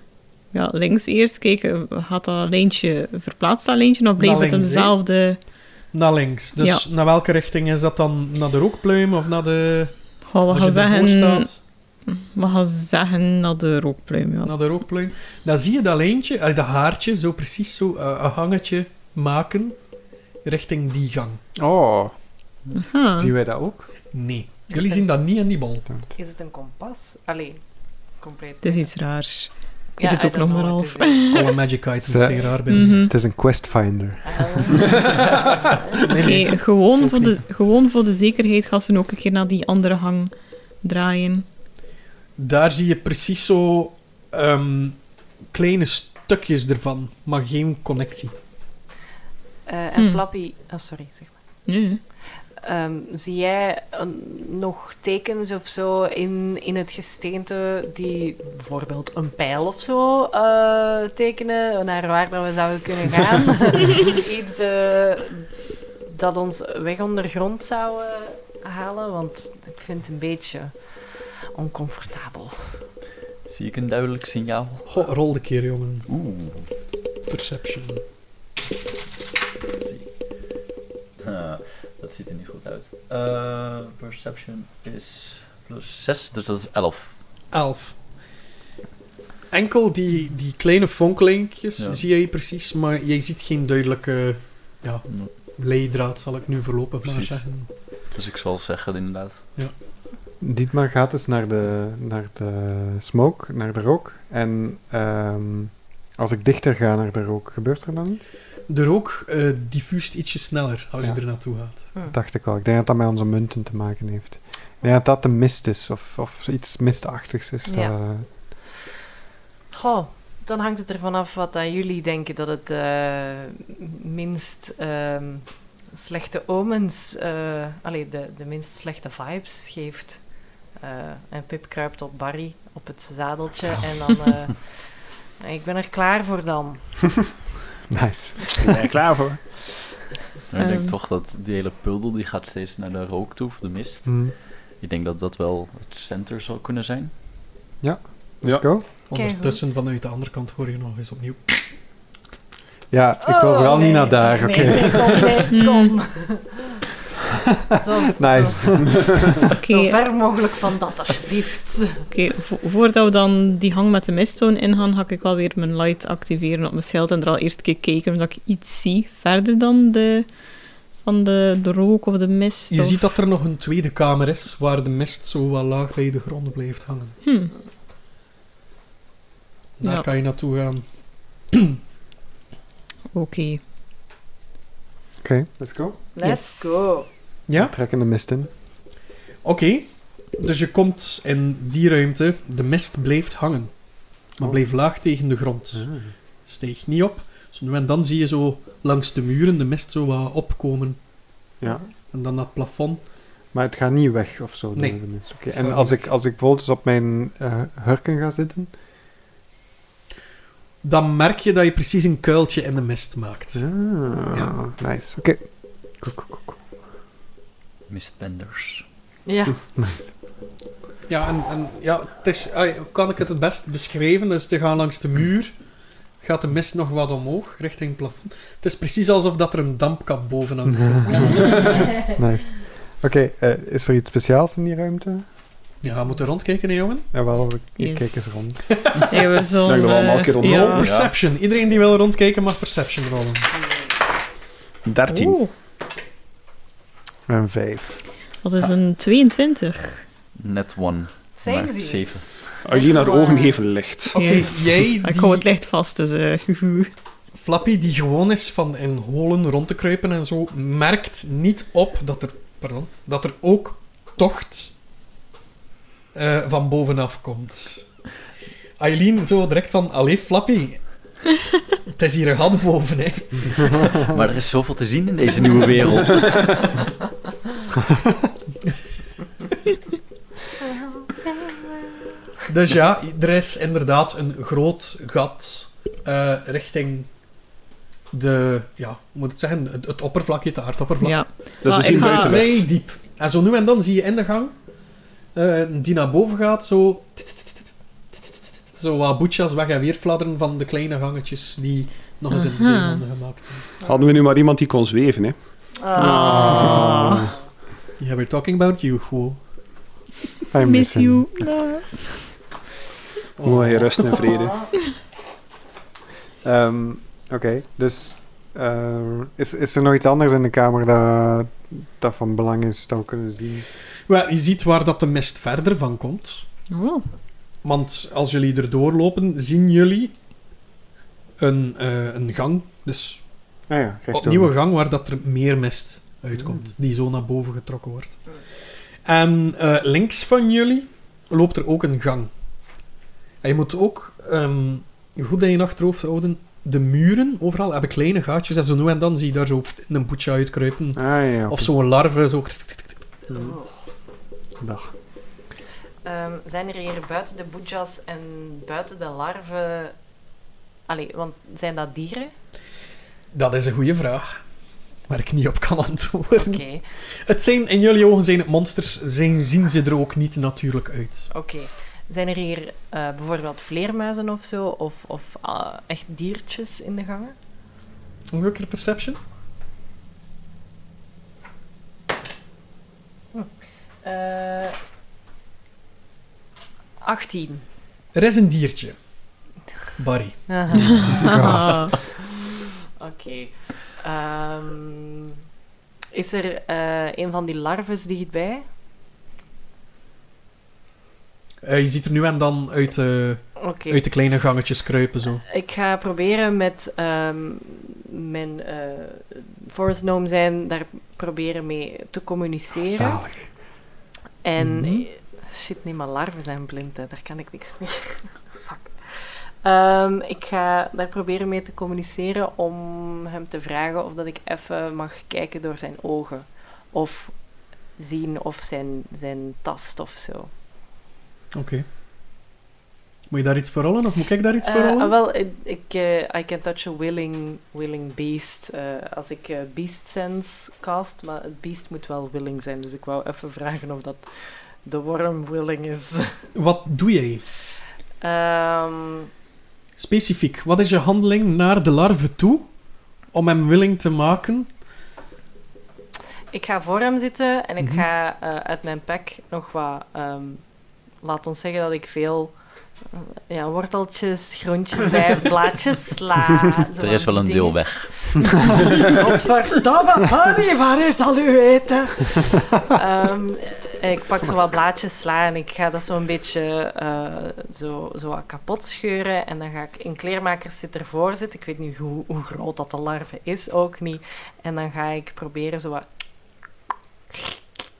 ja, links eerst. Kijken, had dat lijntje, verplaatst dat lijntje of bleef Naar het in links, hè? dezelfde... Naar links. Dus naar welke richting is dat dan? Naar de rookpluim of naar de... Goh, we als gaan je ervoor zeggen, staat? we mag je zeggen naar de rookpluim. Ja. naar de rookpluim. Dan zie je dat lijntje, eh, dat haartje, zo precies zo eh, een hangetje maken richting die gang. Oh, Aha. zien wij dat ook? Nee. Jullie zien dat niet in die bal. Is het een kompas? Allee, compleet. Het is iets raars. Ik Ja, weet I het ook nog don't maar know half. what it is. Alle magic items Ze- zijn raar binnen. Mhm. Het is een questfinder. Ah. Nee, Oké, nee. gewoon, ook voor de- gewoon voor de zekerheid gaan ze ook een keer naar die andere hang draaien. Daar zie je precies zo ehm, kleine stukjes ervan, maar geen connectie. Eh, en Hmm. Flappy, ah, sorry, zeg maar. Nee. Ehm, zie jij een- nog tekens of zo in, in het gesteente die bijvoorbeeld een pijl of zo eh, tekenen naar waar dat we zouden kunnen gaan? Iets eh, dat ons weg onder grond zou eh, halen, want ik vind het een beetje oncomfortabel. Zie ik een duidelijk signaal? Goh, rol de keer, jongen. Oeh. Perception. Ah, dat ziet er niet goed uit. Eh, perception is plus 6, dus dat is 11. Elf. Enkel die, die kleine fonkelinkjes Ja. zie jij precies, maar jij ziet geen duidelijke ja, Nee. leidraad, zal ik nu voorlopig maar Precies. zeggen. Dus ik zal zeggen inderdaad. Dietmar gaat dus naar de, naar de smoke, naar de rook. En ehm, als ik dichter ga naar de rook, gebeurt er dan iets? De rook eh diffuust ietsje sneller als Ja. je er naartoe gaat. Dat dacht ik al. Ik denk dat dat met onze munten te maken heeft. Ik denk dat dat de mist is, of, of iets mistachtigs is. Ja. eh, Goh, dan hangt het ervan af wat dat jullie denken dat het eh, minst ehm, slechte omens, eh allee, de, de minst slechte vibes geeft. Eh, en Pip kruipt op Barry op het zadeltje en dan. eh, ik ben er klaar voor dan. nice. Ik ben er klaar voor. Maar Ik denk Ehm. toch dat die hele puddel die gaat steeds naar de rook toe, of de mist. Hm. Ik denk dat dat wel het center zou kunnen zijn. Let's Ja. Dus go. Ondertussen vanuit de andere kant hoor je nog eens opnieuw. Ja, ik wil vooral niet naar daar, oké. Oh, Nee, kom, nee, kom. zo, Nice. zo, Oké, zo ver mogelijk van dat, alsjeblieft. oké, vo- voordat we dan die hang met de misttoon ingaan, ga ik wel weer mijn light activeren op mijn schild en er al eerst een keer kijken of dat ik iets zie verder dan de, van de, de rook of de mist. Je of- ziet dat er nog een tweede kamer is, waar de mist zo wel laag bij de grond blijft hangen. Hm. Daar Ja. kan je naartoe gaan. Oké. Oké, let's go. Let's Yes. go. Ja? Trek in de mist in. Oké, dus je komt in die ruimte. De mist blijft hangen, maar Oh. bleef laag tegen de grond. Steeg niet op. Zo nu en dan zie je zo langs de muren de mist zo wat opkomen. Ja. En dan dat plafond. Maar het gaat niet weg of zo. Nee. door de mist. Oké. Het En gaat als niet ik, als ik bijvoorbeeld eens op mijn eh, hurken ga zitten. Dan merk je dat je precies een kuiltje in de mist maakt. Ah, Ja. Nice. Oké. Cool, cool, cool, cool. Mistbenders. Ja, Nice. Ja, en, en ja, het is, ai, hoe kan ik het het best beschrijven? Dus te gaan langs de muur, gaat de mist nog wat omhoog, richting het plafond. Het is precies alsof dat er een dampkap boven hangt. zo. nice. Oké, eh, is er iets speciaals in die ruimte? Ja, we moeten rondkijken, hè, jongen. Ja, wel, ik, ik Yes. kijk eens rond. Nee, we zullen, Zeg dat we allemaal een keer eh, rondlopen. Roll ja. perception. Iedereen die wil rondkijken, mag perception rollen. 13. Oh. Oeh, Een vijf. Oh, dat is een 22. Net one. zijn ze. 7. Aileen haar ogen geven licht. Oké, Yes. jij Ik hou het die licht vast, dus... eh, huhu. Flappy die gewoon is van in holen rond te kruipen en zo, merkt niet op dat er, pardon, dat er ook tocht eh, van bovenaf komt. Aileen zo direct van, allee Flappy, het is hier een gat boven, hè. Maar er is zoveel te zien in deze nieuwe wereld. Dus ja, er is inderdaad een groot gat eh, richting de, ja, hoe moet ik het zeggen, het, het oppervlakje, het aardoppervlak. Ja. Dus we Ah, zien ik ga- vrij buitenlicht. diep. En zo nu en dan zie je in de gang eh, die naar boven gaat, zo. Zo wat boetjas weg en weer fladderen van de kleine gangetjes die nog eens in de Aha. zeemonden gemaakt zijn. Hadden we nu maar iemand die kon zweven, hè? Ah. Ah. Yeah, we're talking about you, Guo. I Miss him. you. Mooi, rust en vrede. Oh. Ehm, Oké, dus eh, is, is er nog iets anders in de kamer dat, dat van belang is dat we kunnen zien? Wel, je ziet waar dat de mist verder van komt. Oh, Want als jullie erdoor lopen, zien jullie een, eh, een gang. Dus Ah ja, rechtdoor. opnieuw een gang waar dat er meer mist uitkomt. Die zo naar boven getrokken wordt. En eh, links van jullie loopt er ook een gang. En je moet ook ehm, goed in je achterhoofd houden. De muren overal hebben kleine gaatjes. En zo nu en dan zie je daar zo een boetje uitkruipen. Ah ja, Of zo'n larve. Zo. Dag. Mm. Ehm, zijn er hier buiten de boedjas en buiten de larven... Allee, want zijn dat dieren? Dat is een goede vraag. Waar ik niet op kan antwoorden. Oké, Het zijn, in jullie ogen zijn het monsters, zijn, zien ze er ook niet natuurlijk uit. oké. Zijn er hier eh, bijvoorbeeld vleermuizen of zo? Of, of ah, echt diertjes in de gangen? Nog een keer perception? Eh 18. Er is een diertje. Barry. Aha, haha. Oké. Ehm, is er eh, een van die larves dichtbij? Eh, je ziet er nu en dan uit, de- Oké. uit de kleine gangetjes kruipen zo. Ik ga proberen met ehm, mijn eh, forest gnome zijn, daar proberen mee te communiceren. Zalig. En Mhm. shit, nee, maar larven zijn blind, hè. daar kan ik niks mee. Zak. Ehm, ik ga daar proberen mee te communiceren om hem te vragen of dat ik even mag kijken door zijn ogen. Of zien of zijn, zijn tast of zo. Oké. Moet je daar iets voor rollen of moet ik daar iets voor Eh, rollen? wel, ik, ik, eh, I can touch a willing, willing beast. eh, als ik eh, beast sense cast, maar het beest moet wel willing zijn. Dus ik wou even vragen of dat de worm willing is. Wat doe jij? Ehm, Specifiek, wat is je handeling naar de larve toe om hem willing te maken? ik ga voor hem zitten en ik Mhm. ga eh, uit mijn pack nog wat... ehm, laat ons zeggen dat ik veel... eh, Ja, worteltjes, groentjes bij blaadjes sla. zo Er is van wel een die deel dingen. weg. Godverdomme, Harry, waar is al uw eten? Ehm, ik pak zo wat blaadjes sla en ik ga dat zo een beetje eh, zo, zo wat kapot scheuren. En dan ga ik een kleermaker zit ervoor zitten. Ik weet niet hoe, hoe groot dat de larve is, ook niet. En dan ga ik proberen zo wat...